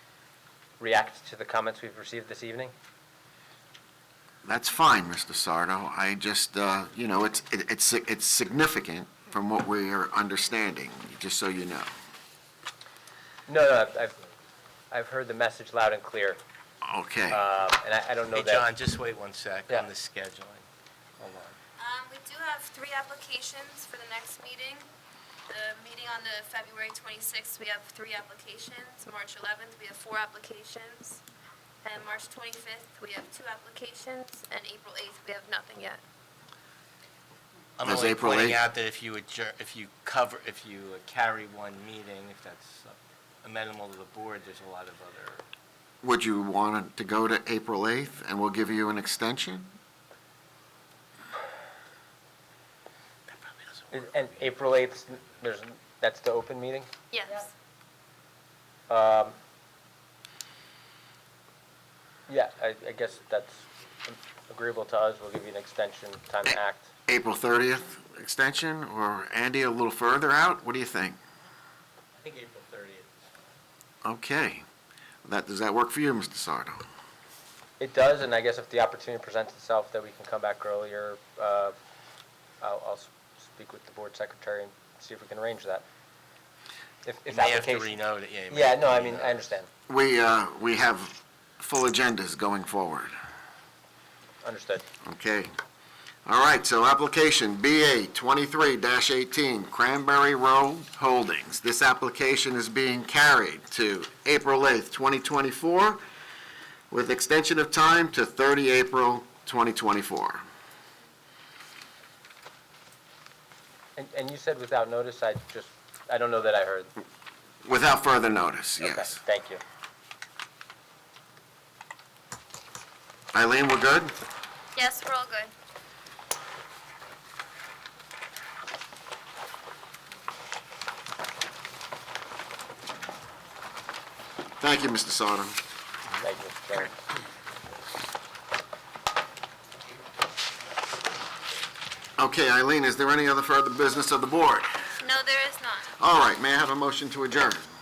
react to the comments we've received this evening? That's fine, Mr. Sardo. I just, uh, you know, it's, it- it's, si- it's significant from what we are understanding, just so you know. No, no, I've- I've, I've heard the message loud and clear, Okay. um, and I, I don't know Hey, that. John, just wait one sec Yeah. on the scheduling. Hold on. Um, we do have three applications for the next meeting. The meeting on the February twenty-sixth, we have three applications. March eleventh, we have four applications. And March twenty-fifth, we have two applications, and April eighth, we have nothing yet. I'm That's only April pointing 8th. out that if you adjourn, if you cover, if you uh, carry one meeting, if that's uh, amenable to the board, there's a lot of other, Would you want it to go to April 8th, and we'll give you an extension? that probably doesn't And- work. And April 8th, there's, that's the open meeting? Yes. Um, Yeah, I, I guess that's agreeable to us, we'll give you an extension, time to act. April 30th extension, or Andy, a little further out? What do you think? I think April 30th. Okay. That, does that work for you, Mr. Sardo? It does, and I guess if the opportunity presents itself that we can come back earlier, uh, I'll, I'll s- speak with the board secretary and see if we can arrange that. If, You if may have to application. renote it, yeah. you may Yeah, have no, to I mean, renote I it. understand, We, uh, we have full agendas going forward. understood. Okay. All right, so application BA 23-18 Cranberry Row Holdings. This application is being carried to April 8th, 2024, with extension of time to 30 April 2024. And, and you said without notice, I just, I don't know that I heard. Without further notice, Okay, yes. Thank you. Eileen, we're good? Yes, we're all good. Thank you, Mr. Sodom. Thank you, Mr. Chairman. Okay, Eileen, is there any other further business of the board? No, there is not. All right, may I have a motion to adjourn?